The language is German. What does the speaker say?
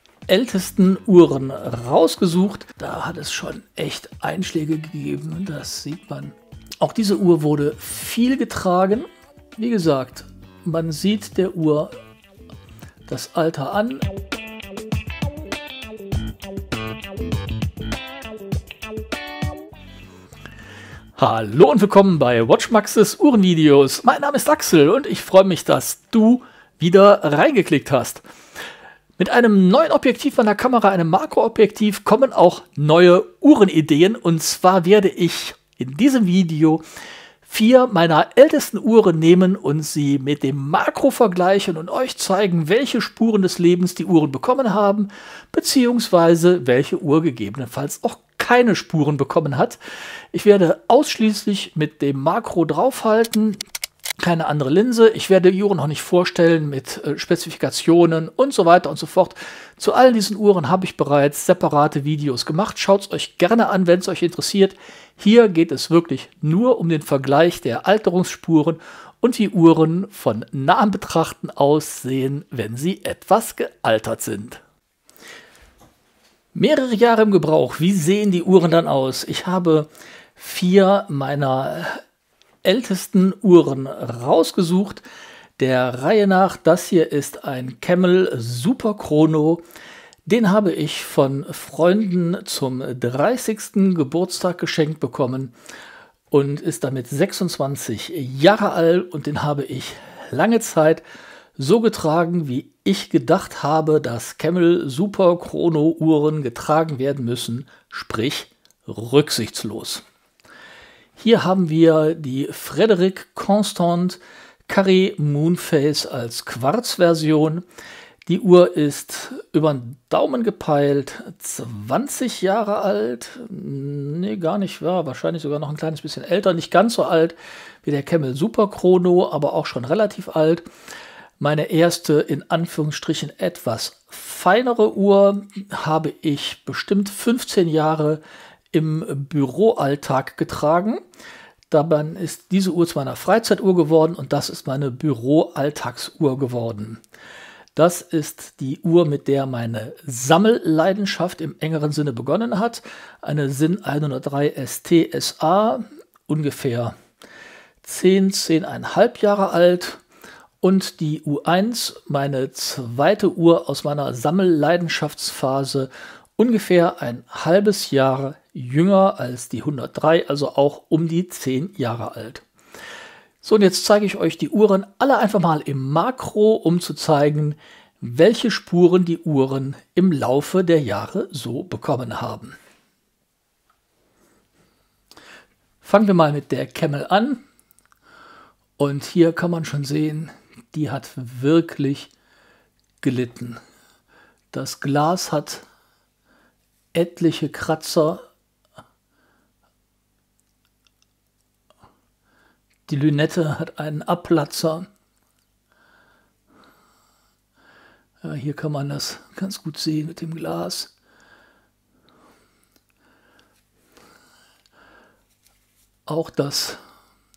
ältesten Uhren rausgesucht. Da hat es schon echt Einschläge gegeben, das sieht man. Auch diese Uhr wurde viel getragen. Wie gesagt, man sieht der Uhr das Alter an. Hallo und willkommen bei Watchmaxes Uhrenvideos. Mein Name ist Axel und ich freue mich, dass du wieder reingeklickt hast. Mit einem neuen Objektiv an der Kamera, einem Makroobjektiv, kommen auch neue Uhrenideen. Und zwar werde ich in diesem Video vier meiner ältesten Uhren nehmen und sie mit dem Makro vergleichen und euch zeigen, welche Spuren des Lebens die Uhren bekommen haben, beziehungsweise welche Uhr gegebenenfalls auch keine Spuren bekommen hat. Ich werde ausschließlich mit dem Makro draufhalten, keine andere Linse. Ich werde die Uhren noch nicht vorstellen mit äh, Spezifikationen und so weiter und so fort. Zu all diesen Uhren habe ich bereits separate Videos gemacht. Schaut es euch gerne an, wenn es euch interessiert. Hier geht es wirklich nur um den Vergleich der Alterungsspuren und wie Uhren von nahem Betrachten aussehen, wenn sie etwas gealtert sind. Mehrere Jahre im Gebrauch. Wie sehen die Uhren dann aus? Ich habe vier meiner ältesten Uhren rausgesucht. Der Reihe nach, das hier ist ein Camel Super Chrono. Den habe ich von Freunden zum 30. Geburtstag geschenkt bekommen und ist damit 26 Jahre alt und den habe ich lange Zeit so getragen, wie ich gedacht habe, dass Camel Super Chrono Uhren getragen werden müssen, sprich rücksichtslos. Hier haben wir die Frederic Constant Carré Moonface als Quarzversion. Die Uhr ist über den Daumen gepeilt, 20 Jahre alt. Nee, gar nicht, war wahrscheinlich sogar noch ein kleines bisschen älter, nicht ganz so alt wie der Camel Super Chrono, aber auch schon relativ alt. Meine erste in Anführungsstrichen etwas feinere Uhr habe ich bestimmt 15 Jahre im Büroalltag getragen. Dabei ist diese Uhr zu meiner Freizeituhr geworden und das ist meine Büroalltagsuhr geworden. Das ist die Uhr, mit der meine Sammelleidenschaft im engeren Sinne begonnen hat. Eine SIN 103 ST SA, ungefähr 10, 10,5 Jahre alt. Und die U1, meine zweite Uhr aus meiner Sammelleidenschaftsphase, ungefähr ein halbes Jahr jünger als die 103, also auch um die 10 Jahre alt. So, und jetzt zeige ich euch die Uhren alle einfach mal im Makro, um zu zeigen, welche Spuren die Uhren im Laufe der Jahre so bekommen haben. Fangen wir mal mit der Camel an. Und hier kann man schon sehen, die hat wirklich gelitten. Das Glas hat etliche Kratzer. Die Lünette hat einen Abplatzer. Ja, hier kann man das ganz gut sehen mit dem Glas. Auch das